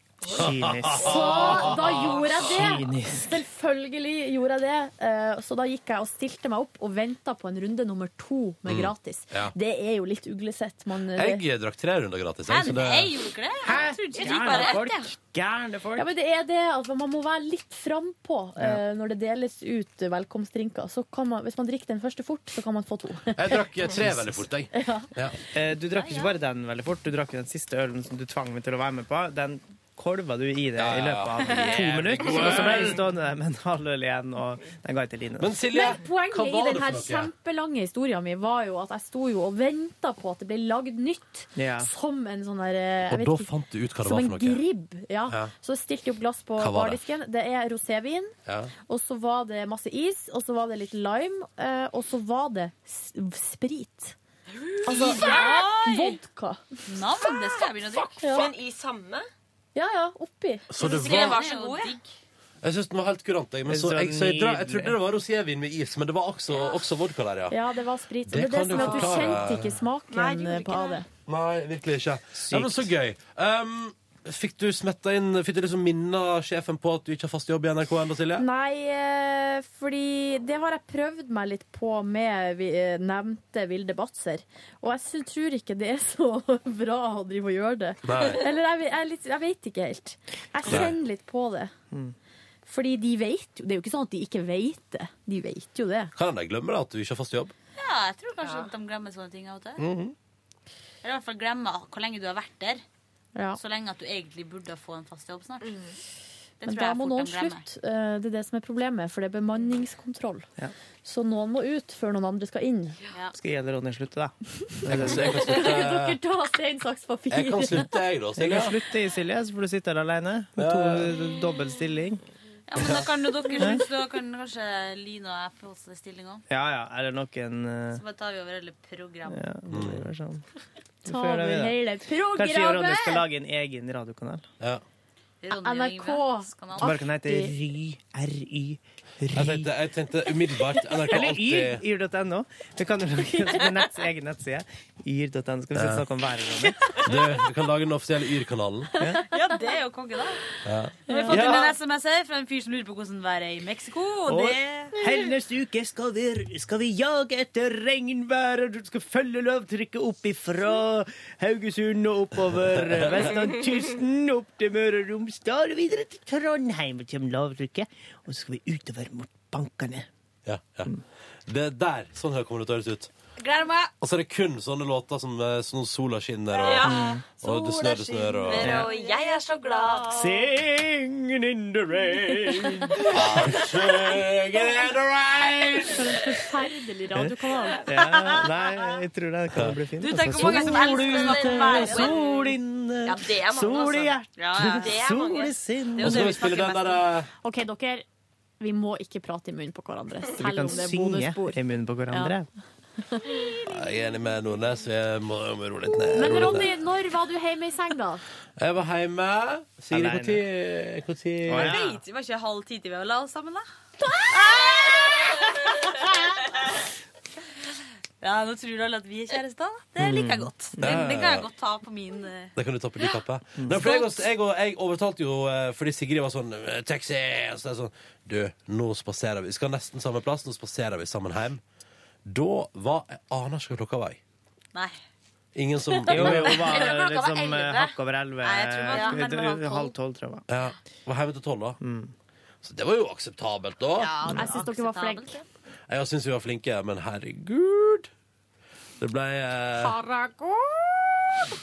Så da gjorde jeg det. Kynisk. Selvfølgelig gjorde jeg det. Eh, Så da gikk jeg og stilte meg opp og venta på en runde nummer to med Mm. gratis. Ja. Det er jo litt uglesett. Man, eh, det, Jeg eh, drakk tre runder gratis. Jeg, så det... gjorde det. Jeg trodde- jeg trodde bare ett, jeg. Gærne folk. Ja, men det er det at Man må være litt frampå eh, når det deles ut velkomstdrinker. Så kan man, hvis man drikker den første fort, så kan man få to. jeg drakk eh, tre veldig fort, jeg. Ja. Eh, Du drakk ikke bare den veldig fort, du drakk jo den siste ølen som du tvang meg til å være med på. Den kolva du i deg i løpet av to Jævlig minutter. god Og så ble øl. jeg stående der med en halv øl igjen, og den ga jeg til Line. da. Men poenget i den her kjempelange historien min var jo at jeg sto jo og venta på at det ble lagd nytt. Ja. Som en sånn der eh, jeg Og vet da ikke- fant du ut hva det som var en for noe. gribb. Ja. Ja. Så stilte jeg opp glass på Hva var det? bardisken. Det er rosévin, Ja. og så var det masse is, og så var det litt lime, eh, og så var det s- sprit. Altså Nei! vodka. Navn, det skal jeg begynne å drikke. Ja. Men i samme? Ja, ja, oppi. Så det Ikke den var- var så god, jeg. Jeg syns den var helt kurant. Jeg, men Det så, er så jeg, så jeg, dra, jeg nydelig. trodde det var rosévin med is, men det var også, også vodka der, ja. Ja, det var Det sprit. Det, det, kan det som du er at du forklare. kjente ikke smaken Nei, jeg gjorde eh, på av det. Nei, virkelig ikke. Ja, men så gøy. Um, fikk du smetta inn Fikk du liksom minna sjefen på at du ikke har fast jobb i NRK ennå, Silje? Nei, eh, fordi det har jeg prøvd meg litt på med vi, eh, nevnte Vilde Batzer. Og jeg sy- tror ikke det er så bra å drive og gjøre det. Nei. Eller jeg, ve- jeg, er litt, jeg vet ikke helt. Jeg Nei. kjenner litt på det. Mm. Fordi de vet jo Det er jo ikke sånn at de ikke vet det. De vet jo det. Kan hende jeg glemmer at du ikke har fast jobb. Ja, jeg tror kanskje at de glemmer sånne ting av og til. Mhm. Eller i hvert fall glemmer hvor lenge du har vært der. Ja. Så lenge at du egentlig burde få en fast jobb snart. Men Det tror da jeg må fort noen de glemmer. slutte. Eh, Det er det som er problemet, for det er bemanningskontroll. Så noen må ut før noen andre skal inn. Skal jeg eller Ronny slutte, da? Jeg kan- jeg kan Dere tar stein, saks, papir. jeg, da, Jeg kan slutte, i, Silje, så får du sitte her alene. Med to dobbel stilling. Ja, men da kan jo dere slutte, da kan kanskje Line og jeg få oss en stilling òg. Ja ja, er det noen eh, Mm. Så bare tar vi over hele programmet. ja, det blir vel sånn. Vi får Ta gjøre over det, da. hele Kanskje jeg og Ronny skal programmet! lage en egen radiokanal? Ja. NRK. Som bare kan hete Alltid. Ry. RY. Jeg tenkte, jeg tenkte umiddelbart NRK Eller Yr. alltid Yr.no. Det kan du lage en nett, egen nettside. Yr.no. Skal vi sitte og snakke om været? Ronny? Du, du kan lage den offisielle Yr-kanalen. Ja, det er jo konge, da. Ja. Nå har vi fått Ja. inn en SMS her fra en fyr som lurer på hvordan været er i Mexico. Og Og hele det neste uke skal vi, skal vi jage etter regnværet. Du skal følge løvtrykket opp ifra Haugesund og oppover eh, vestlandskysten, opp til Møre og Romsdal og videre til Trondheim. Og kommer lavtrykket, og så skal vi utover mot bankene. Ja, ja. Det er der sånn her kommer det til å høres ut. Gleder meg. Og så er det kun sånne låter som eh, sånn Sola skinner og, Ja. og Det snør, det snør og Og jeg er så glad. Singing in the rain. Forferdelig Eh? radiokanal. Ja, nei, jeg tror det kan bli fint. Du, tenk altså. hvor mange som Sol elsker den ute, verden. Sol inne, Ja, det er mange, sol i altså. Ja, ja, hjertet, det er sol mange. i sinnet. Det er jo det Og så skal vi vi spille snakker den mest om. der, OK, dere. Vi må ikke prate i munnen på hverandre, Vi selv kan om det er synge bonusspor. i munnen på hverandre. eh, Jeg er enig med Nordnes. Jeg må, jeg må roe litt ned. Men roe litt Ronny, ned. når var du hjemme i seng, da? Jeg var hjemme. Sigrid, Alene. når Jeg vet, det var ikke halv ti til vi la oss sammen, da? Ja, Nå tror alle at vi er kjærester. da. Det Mm. liker jeg godt. Den, den kan jeg godt ta på min eh, Det kan du ta på din kappe. Nei, for jeg, jeg, jeg overtalte jo eh, fordi Sigrid var sånn eh, 'Taxi!' Og så er jeg sånn 'Du, nå spaserer vi. Vi skal nesten samme plass. Nå spaserer vi sammen hjem.' Da var Jeg aner ikke hva klokka var. jeg. Nei. Ingen som Jo, jo, det var Jeg tror klokka var liksom eh, elleve. hakk over elleve. Nei, jeg tror det eh, var nærmere halv tolv. Halv tolv, tror jeg. det var. Ja, var hjemme til tolv, da. Så det var jo akseptabelt, da. Jeg syns dere var flinke. Jeg syns vi var flinke, men herregud Det ble eh,